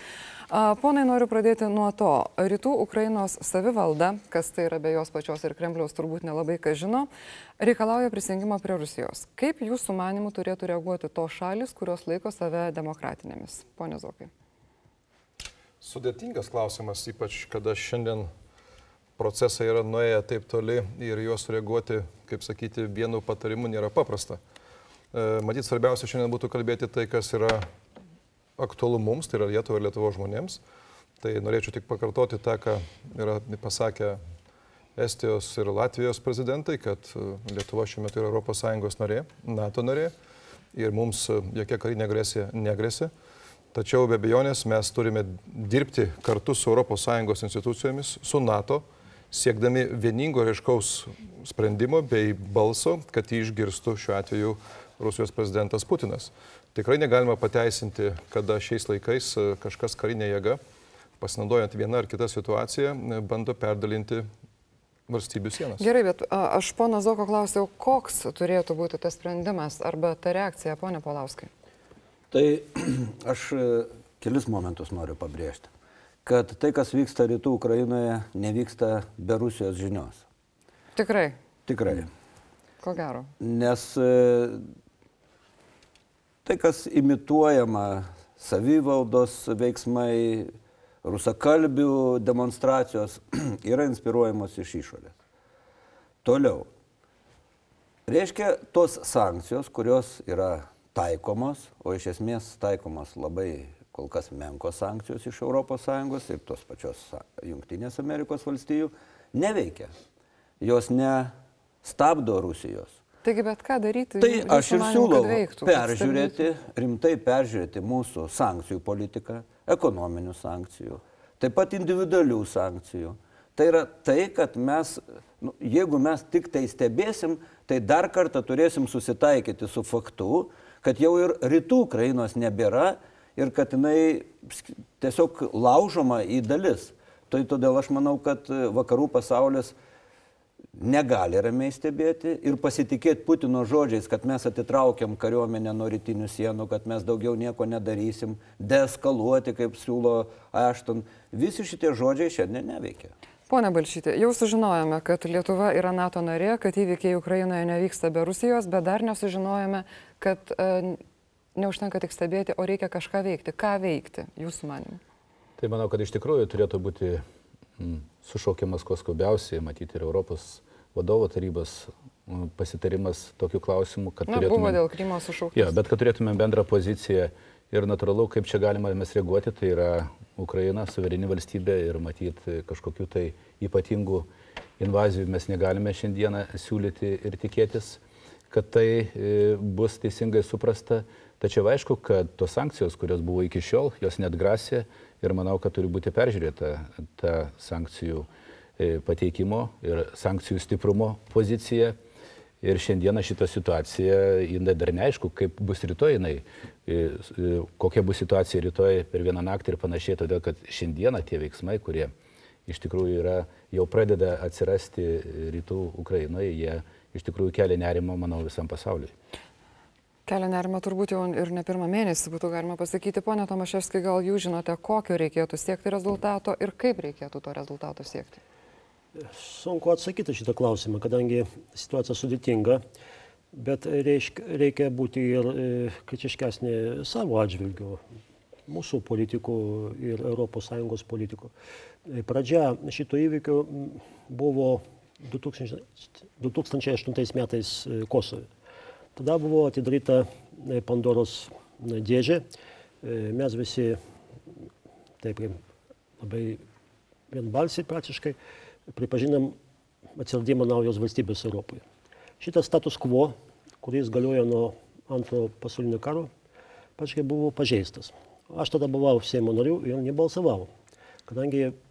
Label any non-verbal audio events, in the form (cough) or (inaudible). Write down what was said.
Ponai, noriu pradėti nuo to. Rytų Ukrainos savivalda, kas tai yra be jos pačios ir Kremliaus turbūt nelabai ką žino, reikalauja prisijungimo prie Rusijos. Kaip jūsų manimų turėtų reaguoti tos šalis, kurios laiko save demokratinėmis? Pone Zokai. Sudėtingas klausimas, ypač kada šiandien procesai yra nuėję taip toli ir juos reaguoti, kaip sakyti, vienu patarimu nėra paprasta. E, matyt, svarbiausia šiandien būtų kalbėti tai, kas yra aktualu mums, tai yra Lietuva ir Lietuvo žmonėms. Tai norėčiau tik pakartoti tą, ką yra pasakę Estijos ir Latvijos prezidentai, kad e, Lietuva šiuo metu yra ES narė, NATO narė ir mums e, jokia karinė agresija negresia. Tačiau be abejonės mes turime dirbti kartu su ES institucijomis, su NATO, siekdami vieningo ir aiškaus sprendimo bei balso, kad jį išgirstų šiuo atveju Rusijos prezidentas Putinas. Tikrai negalima pateisinti, kada šiais laikais e, kažkas karinė jėga, pasinaudojant vieną ar kitą situaciją, e, bando perdalinti valstybių sienas. Gerai, bet aš pono Zoko klausiau, koks turėtų būti tas sprendimas arba ta reakcija, ponė Polauskai? Tai (clears throat) aš e, kelis momentus noriu pabrėžti. Kad tai, kas vyksta rytų Ukrainoje, nevyksta be Rusijos žinios. Tikrai. Tikrai. Ko gero. Nes Tai, kas imituojama savivaldos veiksmai, rusakalbių demonstracijos, (clears throat) yra inspiruojamos iš išorės. Toliau. Reiškia, tos sankcijos, kurios yra taikomos, o iš esmės taikomos labai kol kas menkos sankcijos iš ES ir tos pačios Junktinės Amerikos valstijų, neveikia. Jos nestabdo Rusijos. Taigi, bet ką daryti? Tai aš ir siūlau veiktų, peržiūrėti, rimtai peržiūrėti mūsų sankcijų politiką, ekonominių sankcijų, taip pat individualių sankcijų. Tai yra tai, kad mes, nu, jeigu mes tik tai stebėsim, tai dar kartą turėsim susitaikyti su faktu, kad jau ir rytų Ukrainos nebėra ir kad jinai tiesiog laužoma į dalis. Tai todėl aš manau, kad vakarų pasaulis negali ramiai stebėti ir pasitikėti Putino žodžiais, kad mes atitraukiam kariuomenę nuo rytinių sienų, kad mes daugiau nieko nedarysim, deeskaluoti, kaip siūlo Ašton. Visi šitie žodžiai šiandien neveikia. Pone Balšytė, jau sužinojome, kad Lietuva yra NATO narė, kad įvykiai Ukrainoje nevyksta be Rusijos, bet dar nesužinojome, kad e, neužtenka tik stebėti, o reikia kažką veikti. Ką veikti, jūsų manimu? Tai manau, kad iš tikrųjų turėtų būti mm, sušaukiamas kuo skubiausiai, matyti ir Europos vadovo tarybos pasitarimas tokiu klausimu, kad Na, turėtume... Buvo dėl Krymo sušauktas. Jo, bet kad turėtume bendrą poziciją ir natūralu, kaip čia galima mes reaguoti, tai yra Ukraina, suvereni valstybė ir matyti kažkokių tai ypatingų invazijų mes negalime šiandieną siūlyti ir tikėtis, kad tai e, bus teisingai suprasta. Tačiau aišku, kad tos sankcijos, kurios buvo iki šiol, jos net grasė ir manau, kad turi būti peržiūrėta ta sankcijų pateikimo ir sankcijų stiprumo pozicija. Ir šiandieną šitą situaciją, jinai dar neaišku, kaip bus rytoj, jinai, e, e, kokia bus situacija rytoj per vieną naktį ir panašiai, todėl kad šiandieną tie veiksmai, kurie iš tikrųjų yra, jau pradeda atsirasti rytų Ukrainoje, jie iš tikrųjų kelia nerimą, manau, visam pasauliui. Kelia nerima turbūt jau ir ne pirmą mėnesį būtų galima pasakyti. Pone Tomaševskai, gal jūs žinote, kokio reikėtų siekti rezultato ir kaip reikėtų to rezultato siekti? Sunku atsakyti šitą klausimą, kadangi situacija sudėtinga, bet reiškia, reikia būti ir e, kritiškesnė savo atžvilgiu, mūsų politikų ir ES politikų. E, pradžia šito įvykio buvo 2000, 2008 metais Kosove. Tada buvo atidaryta Pandoros dėžė. Mes visi taip labai vienbalsiai praktiškai pripažinam atsiradimą naujos valstybės Europoje. Šitas status quo, kuris galiojo nuo antrojo pasaulinio karo, pačiai buvo pažeistas. Aš tada buvau Seimo nariu ir nebalsavau, kadangi